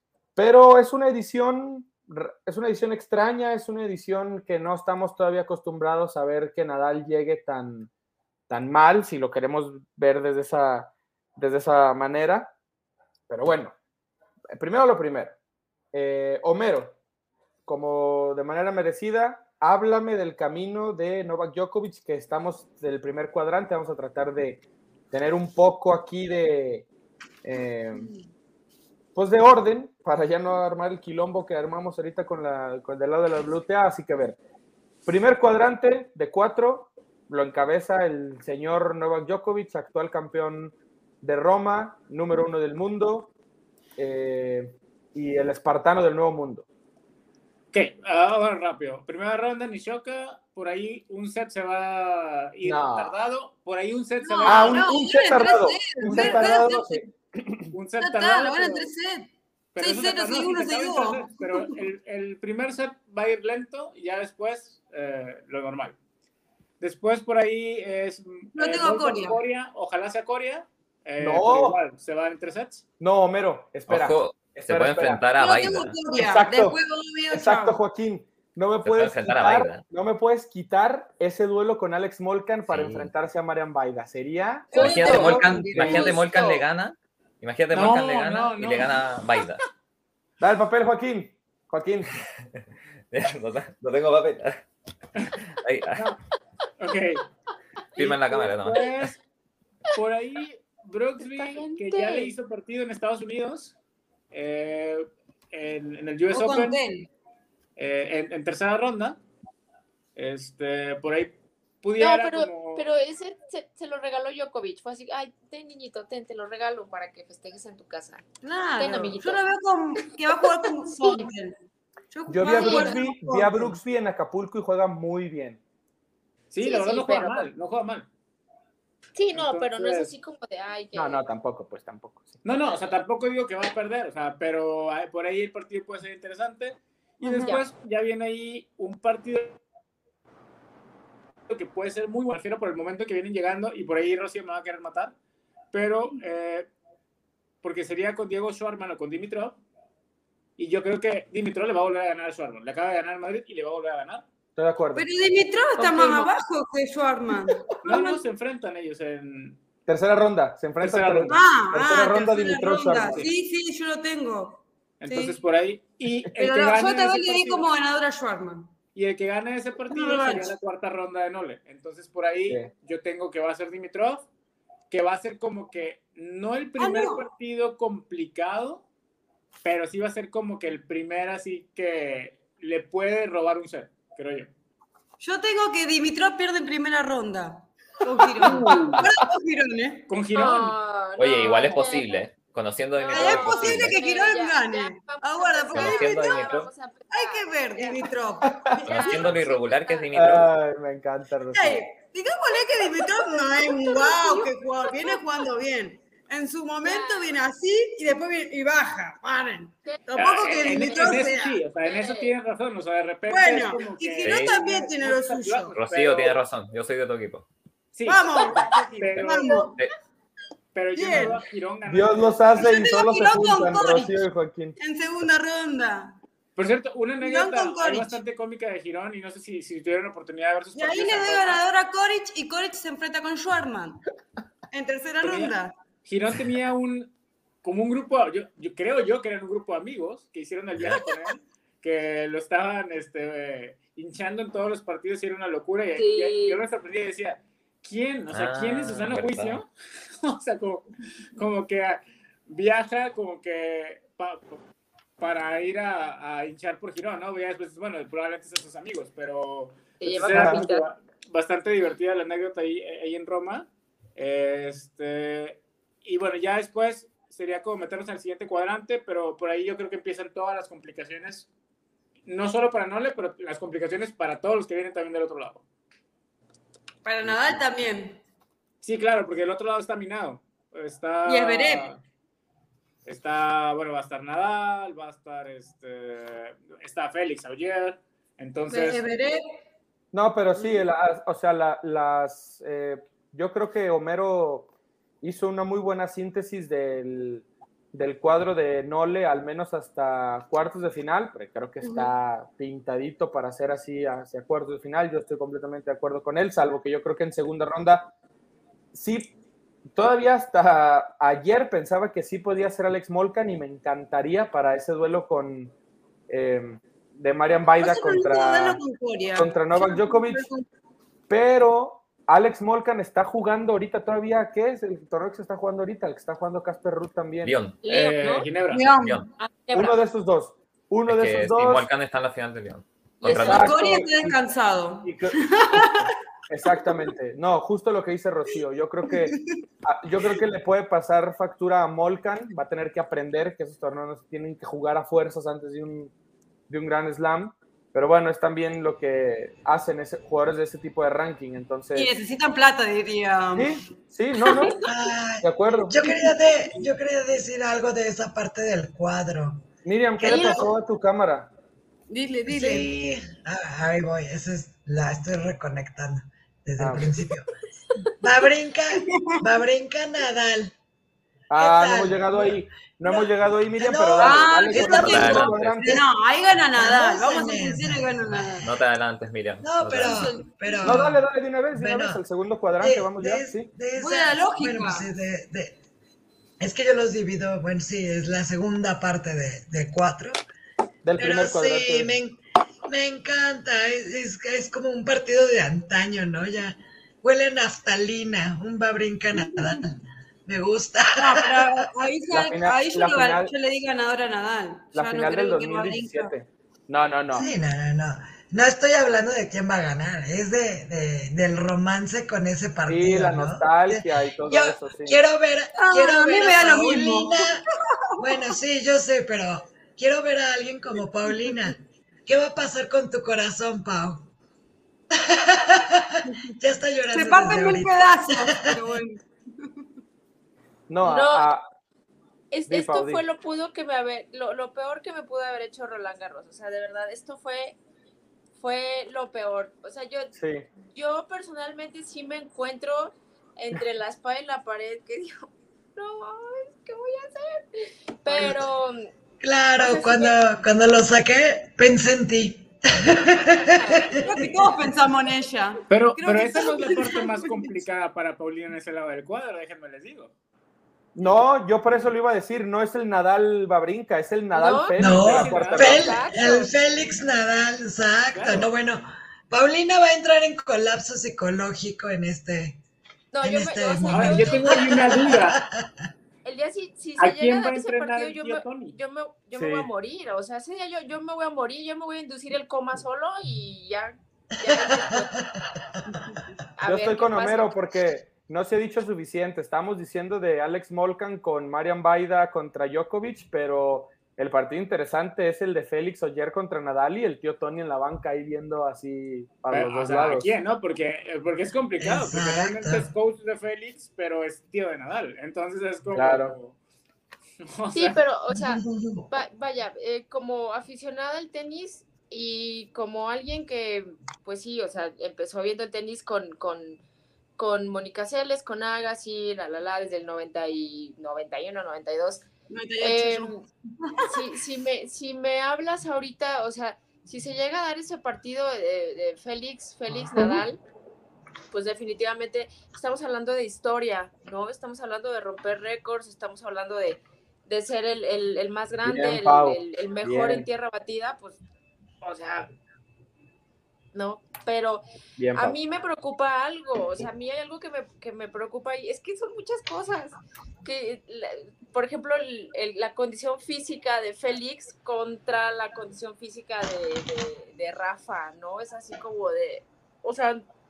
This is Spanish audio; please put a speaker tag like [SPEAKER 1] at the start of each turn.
[SPEAKER 1] Pero es una edición, es una edición extraña, es una edición que no estamos todavía acostumbrados a ver que Nadal llegue tan, tan mal, si lo queremos ver desde esa, desde esa manera. Pero bueno, primero lo primero. Eh, Homero, como de manera merecida, háblame del camino de Novak Djokovic, que estamos del primer cuadrante, vamos a tratar de tener un poco aquí de... eh, pues de orden, para ya no armar el quilombo que armamos ahorita con la, con del lado de la WTA, así que a ver, primer cuadrante de cuatro, lo encabeza el señor Novak Djokovic, actual campeón de Roma, número uno del mundo, eh, y el espartano del nuevo mundo.
[SPEAKER 2] Ok, ahora rápido. Primera ronda, Nishoka. Por ahí un set se va a ir
[SPEAKER 1] No.
[SPEAKER 2] tardado. Por ahí un set se va
[SPEAKER 1] Ah,
[SPEAKER 2] a
[SPEAKER 1] un,
[SPEAKER 3] no,
[SPEAKER 1] un set tardado.
[SPEAKER 3] tres
[SPEAKER 1] Un set tardado,
[SPEAKER 2] un set tardado.
[SPEAKER 3] lo van a
[SPEAKER 2] pero-
[SPEAKER 3] tres sets.
[SPEAKER 2] el, el primer set va a ir lento y ya después eh, lo normal. Después por ahí es.
[SPEAKER 3] No
[SPEAKER 2] eh,
[SPEAKER 3] tengo Coria.
[SPEAKER 2] Ojalá sea Coria. eh,
[SPEAKER 1] No.
[SPEAKER 2] igual, se va en tres sets.
[SPEAKER 1] No, Homero, espera.
[SPEAKER 4] Ojo, se puede
[SPEAKER 1] espera.
[SPEAKER 4] enfrentar a Baida.
[SPEAKER 1] Exacto. Exacto. Joaquín. No me
[SPEAKER 4] puede
[SPEAKER 1] puedes
[SPEAKER 4] enfrentar a
[SPEAKER 1] quitar, no me puedes quitar ese duelo con Alex Molcan para
[SPEAKER 4] Sí.
[SPEAKER 1] enfrentarse a Marian Baida. Sería
[SPEAKER 4] Imagínate. Molcan, imagínate Molcan le gana. Imagínate
[SPEAKER 2] No,
[SPEAKER 4] Molcan le gana
[SPEAKER 2] no,
[SPEAKER 4] y
[SPEAKER 2] no.
[SPEAKER 4] le gana Baida.
[SPEAKER 1] Da el papel, Joaquín. Joaquín.
[SPEAKER 4] no, no tengo papel. Ahí,
[SPEAKER 2] Ok.
[SPEAKER 4] firma en la cámara nomás.
[SPEAKER 2] Después, por ahí, Brooksby, que ya le hizo partido en Estados Unidos, eh, en, en el US Open, eh, en, en tercera ronda. Este, por ahí
[SPEAKER 5] No,
[SPEAKER 2] pudiera
[SPEAKER 5] pero,
[SPEAKER 2] como...
[SPEAKER 5] pero ese se, se lo regaló Djokovic. Fue así, ay, ten niñito, ten, te lo regalo para que festejes en tu casa. Ten,
[SPEAKER 3] Claro.
[SPEAKER 5] amiguito.
[SPEAKER 3] Yo lo veo con, que va a jugar con Fonten.
[SPEAKER 1] Yo vi a Brooksby, vi a. Brooksby en Acapulco y juega muy bien.
[SPEAKER 2] Sí,
[SPEAKER 5] Sí,
[SPEAKER 2] la verdad
[SPEAKER 5] sí,
[SPEAKER 2] no juega
[SPEAKER 5] pero-
[SPEAKER 2] mal, no juega mal.
[SPEAKER 5] Sí, no, pero no es
[SPEAKER 2] Entonces-
[SPEAKER 5] así como de, ay, que...
[SPEAKER 1] No, no, tampoco, pues tampoco. sí.
[SPEAKER 2] No, no, o sea, tampoco digo que va a perder, o sea, pero por ahí el partido puede ser interesante. Y después ya viene ahí un partido que puede ser muy bueno, refiero por el momento que vienen llegando y por ahí Rossi me va a querer matar, pero eh, porque sería con Diego Schwarman o con Dimitrov y yo creo que Dimitrov le va a volver a ganar a Schwarman, le acaba de ganar Madrid y le va a volver a ganar.
[SPEAKER 1] Estoy de acuerdo.
[SPEAKER 3] Pero Dimitrov está más
[SPEAKER 2] no.
[SPEAKER 3] abajo que Schwarman.
[SPEAKER 2] No, no, se enfrentan ellos en...
[SPEAKER 1] Tercera ronda, se enfrenta
[SPEAKER 2] Tercera ronda.
[SPEAKER 3] Ah,
[SPEAKER 1] Tercera
[SPEAKER 3] ah,
[SPEAKER 1] ronda,
[SPEAKER 3] tercera
[SPEAKER 1] Dimitrov
[SPEAKER 3] ronda. Sí, sí, yo lo tengo.
[SPEAKER 2] Entonces
[SPEAKER 3] Sí.
[SPEAKER 2] por ahí y el
[SPEAKER 3] Pero
[SPEAKER 2] que
[SPEAKER 3] no,
[SPEAKER 2] gane
[SPEAKER 3] yo también le di
[SPEAKER 2] partido-
[SPEAKER 3] como ganadora a Schwarman.
[SPEAKER 2] Y el que gane ese partido
[SPEAKER 3] Una
[SPEAKER 2] sería la cuarta ronda de Nole. Entonces, por ahí
[SPEAKER 1] Sí.
[SPEAKER 2] yo tengo que va a ser Dimitrov, que va a ser como que no el primer
[SPEAKER 3] no.
[SPEAKER 2] partido complicado, pero sí va a ser como que el primer así que le puede robar un set, creo yo.
[SPEAKER 3] Yo tengo que Dimitrov pierde en primera ronda. Con Girón. Con Girón, ¿eh?
[SPEAKER 2] Con Girón.
[SPEAKER 4] Oye,
[SPEAKER 5] no,
[SPEAKER 4] igual es posible. ¿eh? Conociendo a Dimitrov
[SPEAKER 3] es
[SPEAKER 4] es
[SPEAKER 3] posible que Girón gane. Aguarda, porque
[SPEAKER 4] Dimitrov.
[SPEAKER 3] Hay que ver, Dimitrov.
[SPEAKER 4] Conociendo lo irregular que es Dimitrov.
[SPEAKER 1] Ay, me encanta, Rocío.
[SPEAKER 3] Ey, digámosle que Dimitrov no es un wow, que viene jugando bien. En su momento viene así y después viene y baja. Paren. Tampoco que
[SPEAKER 2] Ah, en, en
[SPEAKER 3] sea.
[SPEAKER 2] sí, o sea, en eso tienes razón, o sea, de repente
[SPEAKER 3] Bueno,
[SPEAKER 2] es como
[SPEAKER 3] y
[SPEAKER 2] que...
[SPEAKER 3] Girón
[SPEAKER 4] Sí.
[SPEAKER 3] también tiene lo suyo.
[SPEAKER 4] Rocío
[SPEAKER 2] Pero-
[SPEAKER 4] tiene razón, yo soy de tu equipo.
[SPEAKER 2] Sí,
[SPEAKER 3] Vamos,
[SPEAKER 2] pero,
[SPEAKER 3] vamos.
[SPEAKER 2] pero yo
[SPEAKER 3] Bien.
[SPEAKER 2] no veo a ganando.
[SPEAKER 1] Dios los hace
[SPEAKER 3] Yo
[SPEAKER 1] y
[SPEAKER 3] tengo
[SPEAKER 1] solo se
[SPEAKER 3] Girón con
[SPEAKER 1] juntan. Rocío y Joaquín.
[SPEAKER 3] En segunda ronda.
[SPEAKER 2] Por cierto, una anécdota bastante cómica de Girón, y no sé si, si tuvieron oportunidad de ver sus
[SPEAKER 3] Y ahí le doy ganador a Coric y Coric se enfrenta con Schwarman. En tercera
[SPEAKER 2] Tenía-
[SPEAKER 3] ronda.
[SPEAKER 2] Girón tenía un, como un grupo, yo, yo creo yo que eran un grupo de amigos que hicieron el viaje con él, que lo estaban este, eh, hinchando en todos los partidos y era una locura. Y,
[SPEAKER 5] Sí.
[SPEAKER 2] y yo me sorprendí y decía, ¿quién? O sea, ¿quién es
[SPEAKER 4] Ah,
[SPEAKER 2] Susana. Juicio? o sea, como, como que viaja como que pa- para ir a, a hinchar por Girón, ¿no? Ya después, bueno, probablemente sean sus amigos, pero como bastante divertida la anécdota ahí, ahí en Roma. Este, y bueno, ya después sería como meternos al siguiente cuadrante, pero por ahí yo creo que empiezan todas las complicaciones, no solo para Nole, pero las complicaciones para todos los que vienen también del otro lado.
[SPEAKER 3] Para Nadal también.
[SPEAKER 2] Sí, claro, porque el otro lado está minado. Está,
[SPEAKER 3] Y.
[SPEAKER 2] Está, bueno, va a estar Nadal, va a estar, este, está Félix Auger, entonces...
[SPEAKER 1] No, pero sí, la- o sea, la- las, eh, yo creo que Homero hizo una muy buena síntesis del, del cuadro de Nole, al menos hasta cuartos de final, pero creo que está pintadito para ser así hacia cuartos de final. Yo estoy completamente de acuerdo con él, salvo que yo creo que en segunda ronda, sí, todavía hasta ayer pensaba que sí podía ser Alex Molcan y me encantaría para ese duelo con... eh, de Marian Baida contra contra Novak Djokovic. pero Alex Molcan está jugando ahorita todavía, ¿qué es el torneo que se está jugando ahorita? El que está jugando Casper Ruth también.
[SPEAKER 4] León.
[SPEAKER 2] Eh,
[SPEAKER 5] ¿no?
[SPEAKER 2] Ginebra.
[SPEAKER 4] León.
[SPEAKER 5] Ah.
[SPEAKER 1] Uno de esos dos. Uno
[SPEAKER 4] Es
[SPEAKER 1] de esos dos.
[SPEAKER 4] Volcán está en la final de León.
[SPEAKER 5] Y.
[SPEAKER 3] Coria está descansado.
[SPEAKER 1] Y Exactamente. No, justo lo que dice Rocío. Yo creo que yo creo que le puede pasar factura a Molcan. Va a tener que aprender que esos torneos tienen que jugar a fuerzas antes de un, de un Grand Slam. Pero bueno, es también lo que hacen ese, jugadores de ese tipo de ranking. Entonces,
[SPEAKER 3] Y necesitan plata, diría.
[SPEAKER 1] sí, sí, no, no, de acuerdo.
[SPEAKER 6] yo, quería de- yo quería decir algo de esa parte del cuadro.
[SPEAKER 1] Miriam, ¿qué le pasó a tu cámara?
[SPEAKER 3] Dile, dile.
[SPEAKER 6] Sí, ah, ahí voy, esa es, la estoy reconectando desde
[SPEAKER 1] Ah.
[SPEAKER 6] el principio. Va a brincar, va a brincar Nadal.
[SPEAKER 1] Ah, no hemos llegado ahí. No,
[SPEAKER 6] No.
[SPEAKER 1] hemos llegado ahí, Miriam,
[SPEAKER 6] No,
[SPEAKER 1] pero dale,
[SPEAKER 3] ah,
[SPEAKER 1] dale el.
[SPEAKER 3] No, ahí gana Nadal.
[SPEAKER 6] Vamos
[SPEAKER 3] Vamos a decir que gana Nadal.
[SPEAKER 4] No te adelantes, Miriam.
[SPEAKER 6] No, pero.
[SPEAKER 1] No, dale, dale de una vez, de una vez, al segundo cuadrante,
[SPEAKER 6] de-
[SPEAKER 1] vamos ya,
[SPEAKER 6] de-
[SPEAKER 1] sí.
[SPEAKER 6] de
[SPEAKER 3] Voy
[SPEAKER 6] esa-
[SPEAKER 3] a la lógica.
[SPEAKER 6] bueno, pues, sí, de- de- es que yo los divido, bueno, sí, es la segunda parte de, de cuatro.
[SPEAKER 1] Del
[SPEAKER 6] Pero
[SPEAKER 1] primer cuadrante.
[SPEAKER 6] sí, me, en- me encanta, es, es, es como un partido de antaño, ¿no? Ya huele a naftalina, un brincar Nadal. Me gusta.
[SPEAKER 3] No, pero ahí, ya-
[SPEAKER 1] La final-
[SPEAKER 3] ahí yo, le,
[SPEAKER 1] final-
[SPEAKER 3] yo le di ganador a Nadal.
[SPEAKER 1] La
[SPEAKER 3] Ya
[SPEAKER 1] final
[SPEAKER 3] no
[SPEAKER 1] del
[SPEAKER 3] creo que no brinca.
[SPEAKER 1] 2017. No, no, no.
[SPEAKER 6] Sí, no, no, no. No estoy hablando de quién va a ganar, es de, de- del romance con ese partido.
[SPEAKER 1] Sí, la
[SPEAKER 6] ¿no?
[SPEAKER 1] nostalgia y todo
[SPEAKER 6] Yo
[SPEAKER 1] eso, sí.
[SPEAKER 6] quiero ver,
[SPEAKER 3] Ah,
[SPEAKER 6] quiero
[SPEAKER 3] a
[SPEAKER 6] ver a
[SPEAKER 3] lo mismo.
[SPEAKER 6] Paulina. Bueno, sí, yo sé, pero quiero ver a alguien como Paulina. ¿Qué va a pasar con tu corazón, Pau? ya está llorando.
[SPEAKER 3] Se parten mil
[SPEAKER 6] ahorita.
[SPEAKER 3] pedazos, pero bueno.
[SPEAKER 1] No,
[SPEAKER 5] No.
[SPEAKER 1] a- a-
[SPEAKER 5] Es-
[SPEAKER 1] Di,
[SPEAKER 5] esto fue lo pudo que me haber, lo, lo peor que me pudo haber hecho Roland Garros. O sea, de verdad, esto fue, fue lo peor. O sea, yo,
[SPEAKER 1] sí.
[SPEAKER 5] yo personalmente sí me encuentro entre la espada y la pared que digo, no mames, ¿qué voy a hacer? Pero
[SPEAKER 6] Claro, cuando, cuando lo saqué, pensé en ti.
[SPEAKER 3] Creo que todos pensamos en ella.
[SPEAKER 2] Pero,
[SPEAKER 3] Creo
[SPEAKER 2] pero esa no es la parte más complicada para Paulina en ese lado del cuadro, déjenme les digo.
[SPEAKER 1] No, yo por eso lo iba a decir, no es el Nadal Babrinca, es el Nadal
[SPEAKER 5] No.
[SPEAKER 1] Félix
[SPEAKER 6] No, el Félix Nadal, exacto.
[SPEAKER 2] Claro.
[SPEAKER 6] No, bueno, Paulina va a entrar en colapso psicológico en este.
[SPEAKER 5] no,
[SPEAKER 6] En
[SPEAKER 5] yo me,
[SPEAKER 6] este
[SPEAKER 5] o sea, yo-
[SPEAKER 2] yo tengo ahí una duda.
[SPEAKER 5] el día si, si
[SPEAKER 2] ¿A
[SPEAKER 5] se llega a dar ese partido, yo me, yo, me, yo
[SPEAKER 1] Sí.
[SPEAKER 5] me voy a morir. O sea, ese día yo, yo me voy a morir, yo me voy a inducir el coma solo y ya. ya A
[SPEAKER 1] Yo
[SPEAKER 5] ver
[SPEAKER 1] estoy con
[SPEAKER 5] pasa.
[SPEAKER 1] Homero porque no se ha dicho suficiente. Estamos diciendo de Alex Molcan con Marian Baida contra Djokovic, pero el partido interesante es el de Félix Oyer contra Nadal y el tío Tony en la banca ahí viendo así para
[SPEAKER 2] Pero,
[SPEAKER 1] los
[SPEAKER 2] o
[SPEAKER 1] dos
[SPEAKER 2] sea,
[SPEAKER 1] lados.
[SPEAKER 2] ¿quién, no? Porque, eh, porque es complicado, porque realmente es coach de Félix, pero es tío de Nadal. Entonces es como.
[SPEAKER 1] Claro.
[SPEAKER 2] o
[SPEAKER 5] Sí, pero, o sea, va- vaya, eh, como aficionada al tenis y como alguien que, pues sí, o sea, empezó viendo el tenis con, con, con Mónica Celes, con Agassi, la, la, la, desde el 90 y 91, 92.
[SPEAKER 3] 98
[SPEAKER 5] Eh,
[SPEAKER 3] yo.
[SPEAKER 5] si, si, me, si me hablas ahorita, o sea, si se llega a dar ese partido de, de Félix, Félix Nadal, pues definitivamente estamos hablando de historia, ¿no? Estamos hablando de romper récords, estamos hablando de, de ser el, el- el más grande,
[SPEAKER 1] Bien,
[SPEAKER 5] el,
[SPEAKER 1] Pau,
[SPEAKER 5] el- el mejor
[SPEAKER 1] bien.
[SPEAKER 5] en tierra batida, pues, o sea, ¿no? Pero
[SPEAKER 1] Bien,
[SPEAKER 5] a mí me preocupa algo, o sea, a mí hay algo que me, que me preocupa y es que son muchas cosas. Que, la- por ejemplo, el- el- la condición física de Félix contra la condición física de, de- de Rafa, ¿no? Es así como de, o sea,